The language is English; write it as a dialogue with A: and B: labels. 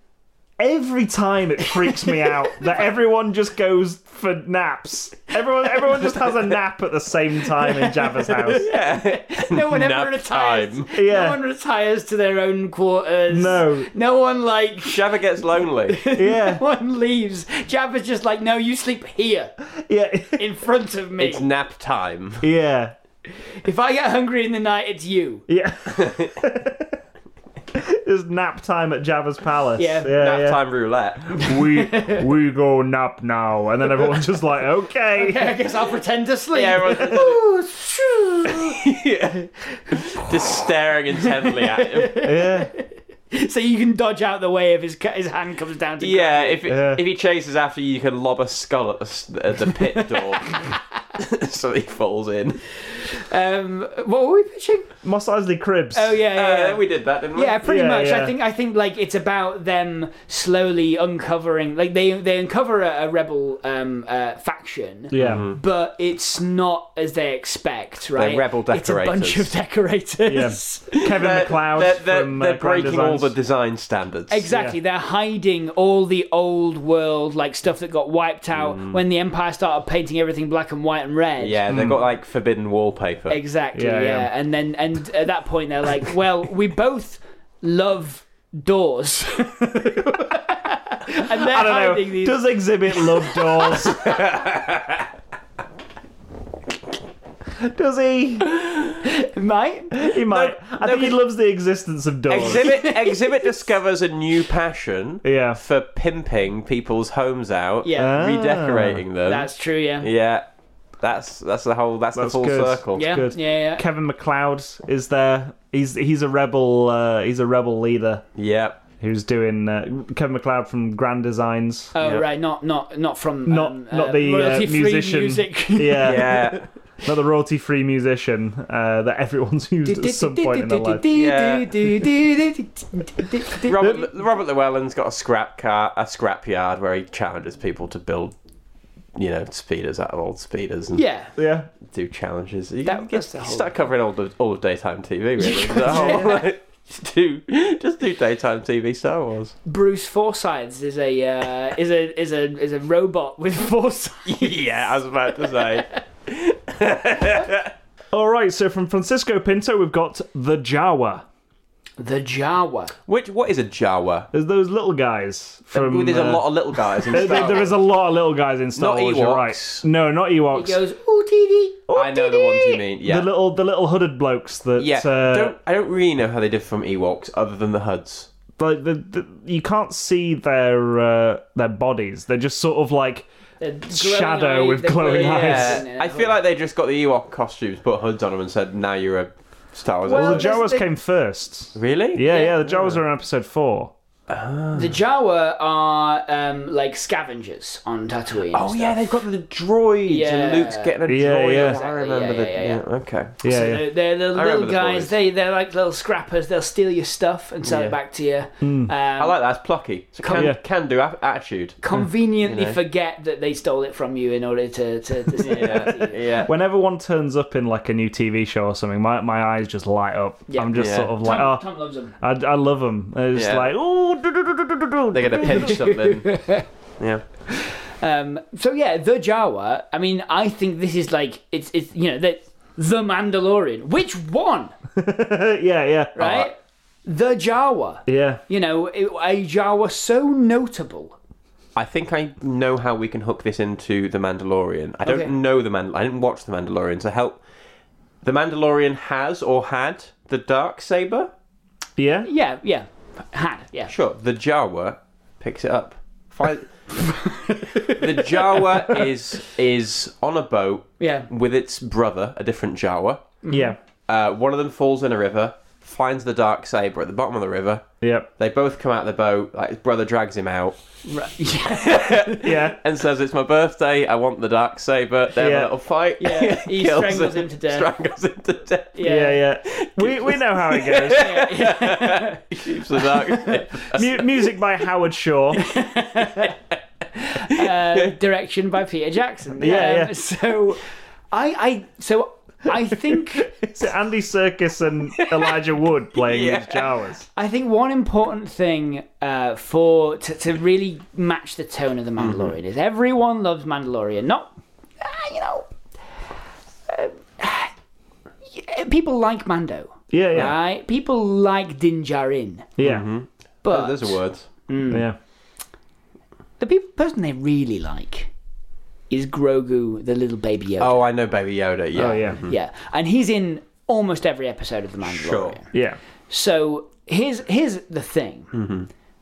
A: every time it freaks me out that everyone just goes for naps. Everyone, everyone just has a nap at the same time in Java's house.
B: No one ever
C: Nap
B: retires.
C: time.
A: Yeah.
B: No one retires to their own quarters.
A: No.
B: No one like
C: Java gets lonely.
A: Yeah,
B: no one leaves. Jabba's just like, no, you sleep here
A: yeah,
B: in front of me.
C: It's nap time.
A: yeah,
B: If I get hungry in the night, it's you.
A: yeah. There's nap time at Java's palace.
B: Yeah,
C: nap time roulette.
A: We we go nap now, and then everyone's just like, okay.
B: I guess I'll pretend to sleep.
C: Yeah, everyone's-
B: Ooh, shoo.
C: Just staring intently at him.
A: Yeah.
B: so you can dodge out the way if his ca- his hand comes down to
C: Yeah, if
A: Yeah.
C: if he chases after you, you can lob a skull at the, s- at the pit door so he falls in.
B: Um, what were we pitching?
A: Moss Eisley Cribs.
B: Oh yeah, yeah, yeah.
C: Uh, we did that, didn't we?
B: Yeah, pretty
A: Yeah,
B: much.
A: yeah.
B: I think I think like it's about them slowly uncovering, like they they uncover a, a rebel um, uh, faction.
A: Yeah.
B: But it's not as they expect, right?
C: rebel
B: It's a bunch
C: decorators.
B: of decorators.
A: Kevin
C: They're,
A: McLeod
C: they're, they're,
A: from uh,
C: they're
A: Grand
C: breaking all
A: Designs.
C: the design standards.
B: Exactly, they're hiding all the old world like stuff that got wiped out
A: Mm.
B: when the Empire started painting everything black and white and red.
C: Yeah,
A: Hmm.
C: they've got like forbidden wallpaper.
B: Exactly.
A: Yeah,
B: Yeah,
A: yeah.
B: And then and at that point they're like, well, we both love doors. and they're
A: I don't
B: hiding
A: know.
B: these.
A: Does exhibit love doors? Does he?
B: Might.
A: He might. I think he loves the existence of doors.
C: Exhibit Exhibit discovers a new passion
A: Yeah.
C: for pimping people's homes out,
B: Yeah.
A: Uh,
C: redecorating them.
B: That's true, yeah.
C: yeah, that's that's the whole that's,
A: That's
C: the full
A: good.
C: circle.
B: Yeah.
A: good.
B: Yeah, yeah.
A: Kevin McLeod is there. He's he's a rebel. Uh, he's a rebel leader
C: yeah.
A: who's doing uh, Kevin McLeod from Grand Designs.
B: Oh
C: Yeah.
B: right, not not not from
A: not
B: um,
A: not
B: uh,
A: the uh,
B: royalty-free
A: musician.
B: music.
A: Yeah.
C: Yeah,
A: Not the royalty free musician uh, that everyone's used at some point in their life.
C: Robert, Robert Llewellyn's got a scrap car, a scrap yard where he challenges people to build, you know, speeders out of old speeders and
B: Yeah.
A: Yeah.
C: do challenges. You,
B: That-
C: you get-
B: that's the
C: you
B: whole-
C: start covering all the all of daytime TV, really. the whole, like, just do just do daytime TV Star Wars.
B: Bruce Forsyth is a uh, is a is a is a robot with foresight.
C: yeah, I was about to say.
A: All right. So from Francisco Pinto, we've got the Jawa.
B: The Jawa.
C: Which what is a Jawa?
A: There's those little guys from.
C: There's a
A: uh,
C: lot of little guys in
A: there-
C: Star
A: there is a lot of little guys in Star
C: Not
A: Wars. You're right.
C: Ewoks.
A: No, not Ewoks.
B: He goes, ooh dee dee.
C: I know the ones you mean. Yeah,
A: The little, the little hooded blokes that.
C: yeah.
A: Uh,
C: don't, I don't really know how they differ from Ewoks other than the HUDs.
A: like the, the, you can't see their uh, their bodies. They're just sort of like
B: The glowing
A: Shadow
B: eye-
A: with
B: the
A: glowing eyes.
C: Yeah, Uh, I feel like they just got the Ewok costumes, put HUDs on them, and said, "Now you're a Star Wars."
B: Well,
A: the
B: Well,
C: actor."
B: there's-
A: Jawas
B: they-
A: came first.
C: really?
A: Yeah, yeah, the Jawas are in episode four.
B: the Jawa are um, like scavengers on Tatooine.
C: Oh yeah, they've got the droids and
B: Yeah.
C: Luke's getting a
A: Yeah,
C: droid.
A: yeah.
C: I
B: Exactly,
C: remember
B: yeah,
C: the.
B: yeah,
C: Yeah,
B: yeah.
C: okay.
A: Yeah,
B: So
A: yeah.
B: they're, they're the
C: I remember
B: little
C: the
B: guys.
C: boys.
B: They they're like little scrappers. They'll steal your stuff and sell
C: Yeah.
B: it back to you. Um,
A: Hmm.
C: I like that. It's plucky. It's a can,
A: Yeah.
C: can do attitude.
B: Conveniently
C: You know.
B: forget that they stole it from you in order to to. to steal it back to you.
C: Yeah.
A: Whenever one turns up in like a new TV show or something, my, my eyes just light up.
B: Yeah.
A: I'm just
C: Yeah.
A: sort of like,
B: Tom,
A: oh,
B: Tom loves them.
A: I, I love them. It's
C: Yeah.
A: like, oh,
C: They're gonna pinch something. Yeah.
B: Um, so yeah, the Jawa. I mean, I think this is like it's it's you know the the Mandalorian. Which one,
A: yeah, yeah,
B: right? the Jawa.
A: yeah.
B: You know, a Jawa so notable.
C: I think I know how we can hook this into the Mandalorian. I don't
B: Okay.
C: know the Mandal. I didn't watch the Mandalorian, so help. The Mandalorian has or had the dark saber.
A: yeah,
B: Yeah, yeah, had yeah.
C: Sure, the Jawa picks it up. Fin- the Jawa is is on a boat
B: Yeah.
C: with its brother, a different Jawa.
A: yeah,
C: Uh, one of them falls in a river, finds the dark saber at the bottom of the river.
A: yeah,
C: They both come out of the boat. Like his brother drags him out
B: Right. yeah.
A: yeah.
C: and says, "It's my birthday. I want the dark saber." They have
A: Yeah.
C: a little fight.
B: Yeah, he
C: Kills
B: strangles him to death.
C: Strangles him to death.
A: Yeah, yeah. We, we know how it goes.
C: Keeps the dark. saber.
A: Mu- music by Howard Shaw.
B: uh, direction by Peter Jackson.
A: Yeah,
B: Um,
A: yeah.
B: So, I, I, so I think
A: Is it Andy Circus and Elijah Wood playing
C: Yeah.
A: these Jawas?
B: I think one important thing uh, for to, to really match the tone of the
A: Mm-hmm.
B: Mandalorian is everyone loves Mandalorian. Not uh, you know, uh, people like Mando,
A: Yeah, yeah,
B: right? People like Din Djarin,
A: yeah,
B: but
C: Oh, those are words.
A: yeah.
B: the peop person they really like is Grogu, the little baby Yoda.
C: Oh, I know Baby Yoda. Yeah.
A: Oh yeah,
B: Yeah, and he's in almost every episode of The Mandalorian.
C: Sure.
A: yeah,
B: So here's here's the thing.